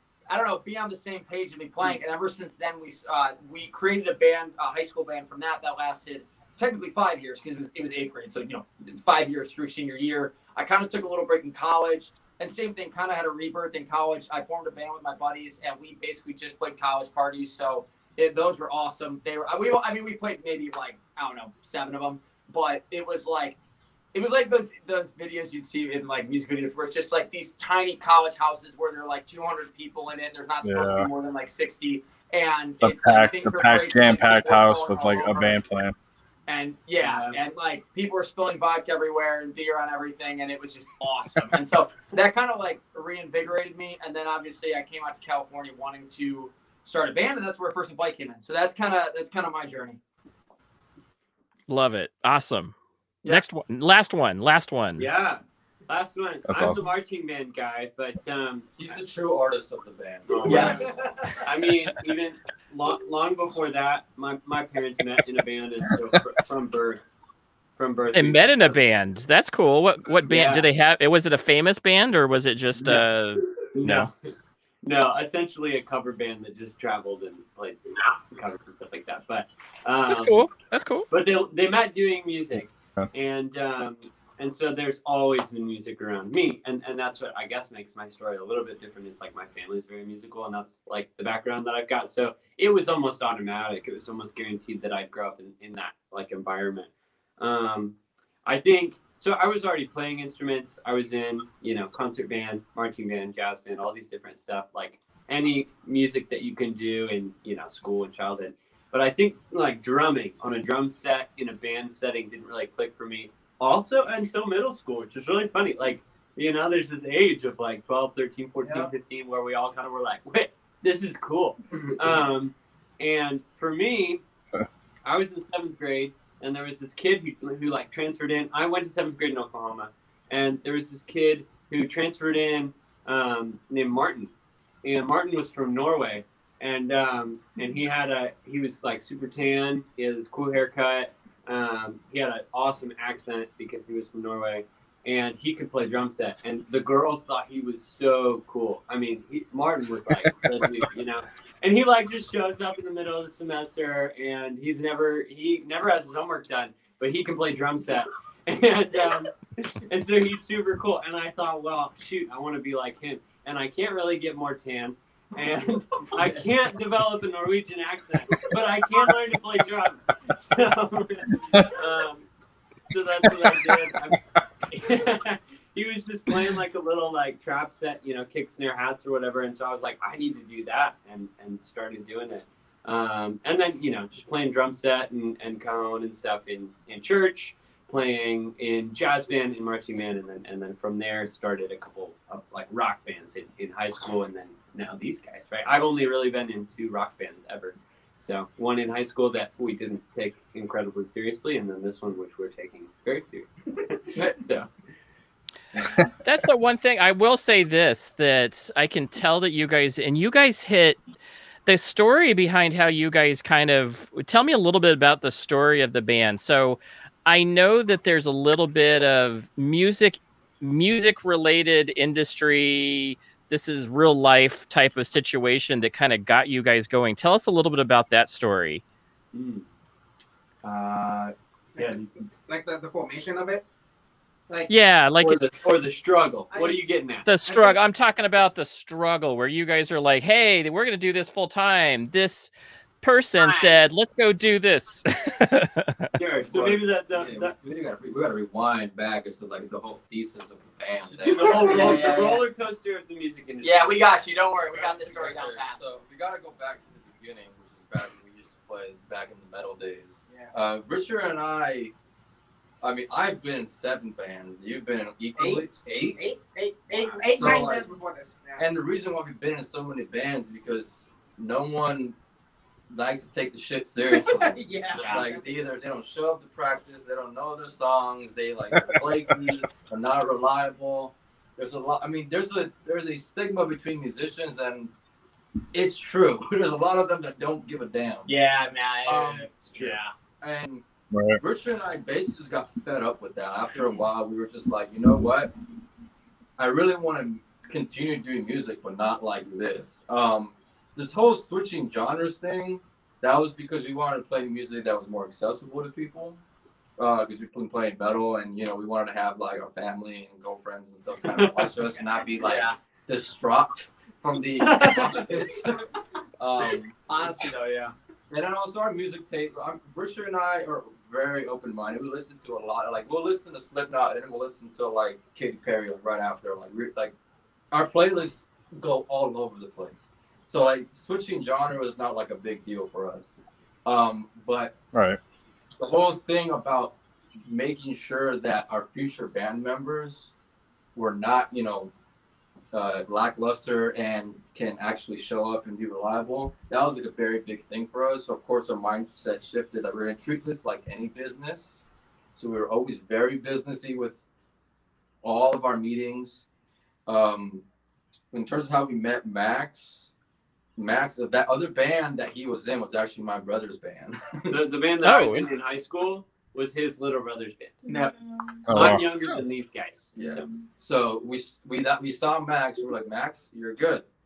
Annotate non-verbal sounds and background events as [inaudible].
I don't know, be on the same page and be playing. And ever since then, we uh, we created a band, a high school band from that that lasted technically five years because it was it was eighth grade. So you know, five years through senior year. I kind of took a little break in college. And same thing, kind of had a rebirth in college. I formed a band with my buddies, and we basically just played college parties. So it, those were awesome. They were. We. I mean, we played maybe like I don't know seven of them, but it was like. It was like those those videos you'd see in like music videos where it's just like these tiny college houses where there are like 200 people in it. And There's not supposed to be more than like 60, and It's a it's packed, a packed, jam packed house with like a band playing. And yeah, and like people were spilling vodka everywhere and beer on everything, and it was just awesome. and so that kind of like reinvigorated me. And then obviously I came out to California wanting to start a band, and that's where First in Flight came in. So that's kind of that's kind of my journey. Love it. Awesome. Yeah. Next one, last one, last one. Yeah. Last one. That's I'm the marching band guy, but um, He's the true artist of the band. Yes. I mean, even long, long before that, my, my parents met in a band, and so fr- from birth, from birth. They met in a band. That's cool. What what band Yeah. do they have? It was it a famous band or was it just uh No. [laughs] No, essentially a cover band that just traveled and played covers and stuff like that. But um, That's cool. That's cool. But they they met doing music, Huh. and um, and so there's always been music around me, and and that's what I guess makes my story a little bit different. Is like my family's very musical, and that's like the background that I've got. So it was almost automatic. It was almost guaranteed that I'd grow up in, in that like environment. Um, I think so. I was already playing instruments. I was in you know concert band, marching band, jazz band, all these different stuff. Like any music that you can do in you know school and childhood. But I think like drumming on a drum set in a band setting didn't really click for me. Also until middle school, which is really funny. Like, you know, there's this age of like 12, 13, 14, Yeah. 15 where we all kind of were like, wait, this is cool. [laughs] Um, and for me, [laughs] I was in seventh grade, and there was this kid who, who like transferred in. I went to seventh grade in Oklahoma, and there was this kid who transferred in um, named Martin, and Martin was from Norway, and um, and he had a he was like super tan. He had this cool haircut. Um, he had an awesome accent because he was from Norway, and he could play drum set. And the girls thought he was so cool. I mean, he, Martin was like, [laughs] you know, and he like just shows up in the middle of the semester, and he's never he never has his homework done, but he can play drum set. [laughs] And um, and so he's super cool. And I thought, well, shoot, I want to be like him. And I can't really get more tan. And [laughs] I can't develop a Norwegian accent, but I can learn to play drums. [laughs] So, um, so that's what I did. [laughs] I- he was just playing like a little like trap set, you know, kick snare hats or whatever. And so I was like, I need to do that, and and started doing it. Um, and then you know, just playing drum set and and cone and stuff in in church, playing in jazz band in marching band, and then and then from there started a couple of like rock bands in, in high school, and then now these guys. Right, I've only really been in two rock bands ever. So one in high school that we didn't take incredibly seriously, and then this one which we're taking very seriously. [laughs] so That's the one thing I will say this that I can tell that you guys and you guys hit the story behind how you guys kind of tell me a little bit about the story of the band. So I know that there's a little bit of music music related industry this is real life type of situation that kind of got you guys going. Tell us a little bit about that story. mm. uh, yeah, like the, the formation of it. Like Yeah, like or the or the struggle. What are you getting at? the struggle. I'm talking about the struggle where you guys are like, "Hey, we're going to do this full time." This person Fine. said, "Let's go do this." [laughs] Sure. So maybe that the, Yeah, the, we, we gotta we gotta rewind back as to like the whole thesis of the band. the whole Yeah, roll, yeah, the yeah. roller coaster of the music industry. Yeah, we got you. Don't worry, we got this story down pat. So we gotta go back to the beginning, which is back when we used to play back in the metal days. Yeah. Uh, Richard and I, I mean, I've been in seven bands. You've been in equally eight. Eight, eight, eight, eight, So, nine like- bands before this. Yeah. And the reason why we've been in so many bands is because no one likes to take the shit seriously. [laughs] yeah. Like they either they don't show up to practice, they don't know their songs, they like are [laughs] flaky, are not reliable. There's a lot. I mean, there's a there's a stigma between musicians, and it's true. [laughs] There's a lot of them that don't give a damn. Yeah, man. Um, it's true. Yeah. And Right. Richard and I basically just got fed up with that. After a while, we were just like, you know what? I really want to continue doing music, but not like this. Um, this whole switching genres thing, that was because we wanted to play music that was more accessible to people. Because we've been playing metal, and you know, we wanted to have like our family and girlfriends and stuff kind of watch us, and not be [laughs] like yeah. distraught from the. [laughs] um, Honestly, though, yeah. and then also our music tape. I'm, Richard and I are very open minded. We listen to a lot. Like we'll listen to Slipknot and then we'll listen to like Katy Perry like, right after. Like re- like our playlists go all over the place. So like switching genre is not like a big deal for us. Um, but Right. the whole thing about making sure that our future band members were not, you know, uh, lackluster and can actually show up and be reliable. That was like a very big thing for us. So of course, our mindset shifted that we're going to treat this like any business. So we were always very businessy with all of our meetings. Um, in terms of how we met Max, Max, that other band that he was in was actually my brother's band. [laughs] The, the band that oh, I Oh, was in in high school was his little brother's band. No. Oh, So I'm oh, wow. younger than these guys. Yeah. So, So we we that we saw Max. We were like, Max, you're good.